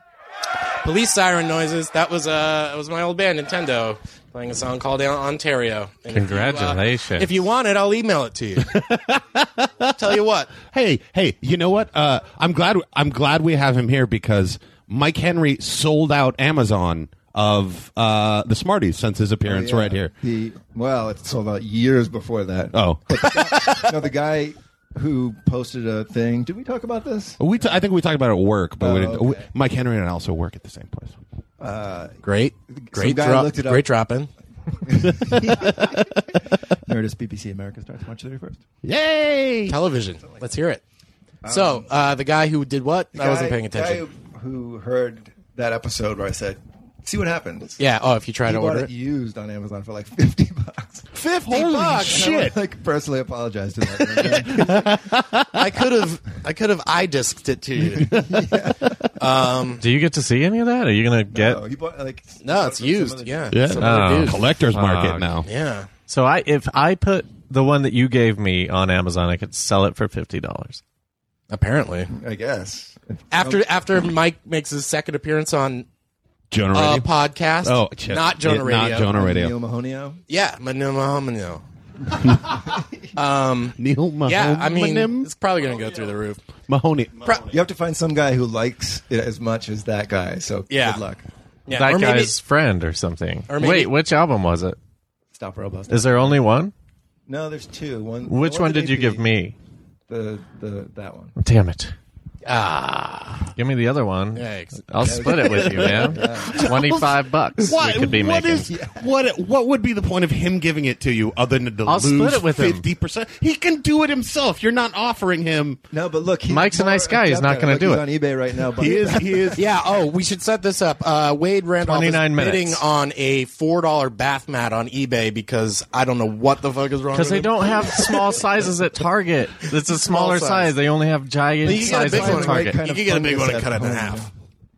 Police siren noises. That was uh, it was my old band Nintendo playing a song called Ontario. And if you, uh, Congratulations. If you, want it, I'll email it to you. Tell you what, Hey, hey, you know what? Uh, I'm glad. I'm glad we have him here because Mike Henry sold out Amazon of uh, the Smarties since his Oh, appearance right here. The well, it's about years before that. Oh, no, the guy who posted a thing. Did we talk about this? we. T- I think we talked about it at work, but we Oh, didn't, we- okay. Mike Henry and I also work at the same place. great, great guy drop, looked it up. great drop in. Nerdist BBC America starts March thirty first. Yay! television. Let's hear it. so uh, the guy who did what? I wasn't paying attention. Um, Guy who who heard that episode where I said, "See what happens." yeah. Oh, if you try I to order it it, used on Amazon for like fifty bucks. fifty And I wanna, like personally apologize to that. guy. I could have. I could have. I disked it to you. Do you get to see any of that? Are you gonna get? No, he bought like No, it's some used. other- Yeah. Yeah. Some other Oh. dude. Collector's market Fuck. now. Yeah. So I, if I put the one that you gave me on Amazon, I could sell it for fifty dollars. Apparently, I guess. after after Mike makes his second appearance on a Jonah Radio. Uh, podcast, oh, shit. not Jonah Yeah, Radio, Not Jonah Neil Radio. Mahonio. yeah, Manuma Homino. Neil Mahoney. Yeah, I mean, it's probably gonna go through the roof. Mahoney. Pro- You have to find some guy who likes it as much as that guy. So Yeah. good luck. yeah, that or maybe- guy's friend or something. Or maybe- Wait, which album was it? Stop robust. Is there only one? No, there's two. One. Which the one that did you AP give me? The the that one. Damn it. Ah. Give me the other one. Yikes. I'll split it with you, man. 25 bucks What, we could be what making. is- what what would be the point of him giving it to you other than to I'll lose split it with him. fifty percent? He can do it himself. You're not offering him. No, but look, he's Mike's a more nice guy. He's adept not at gonna Look, do he's it. on eBay right now. But He is he is Yeah. Oh, we should set this up. Uh, Wade Randolph is 29 minutes. bidding on a four dollar bath mat on eBay because I don't know what the fuck is wrong. Because with they it. don't have small sizes at Target. It's a smaller size. size. They only have giant But you get a sizes big at one. Target. you can get a big one and cut it in home. half.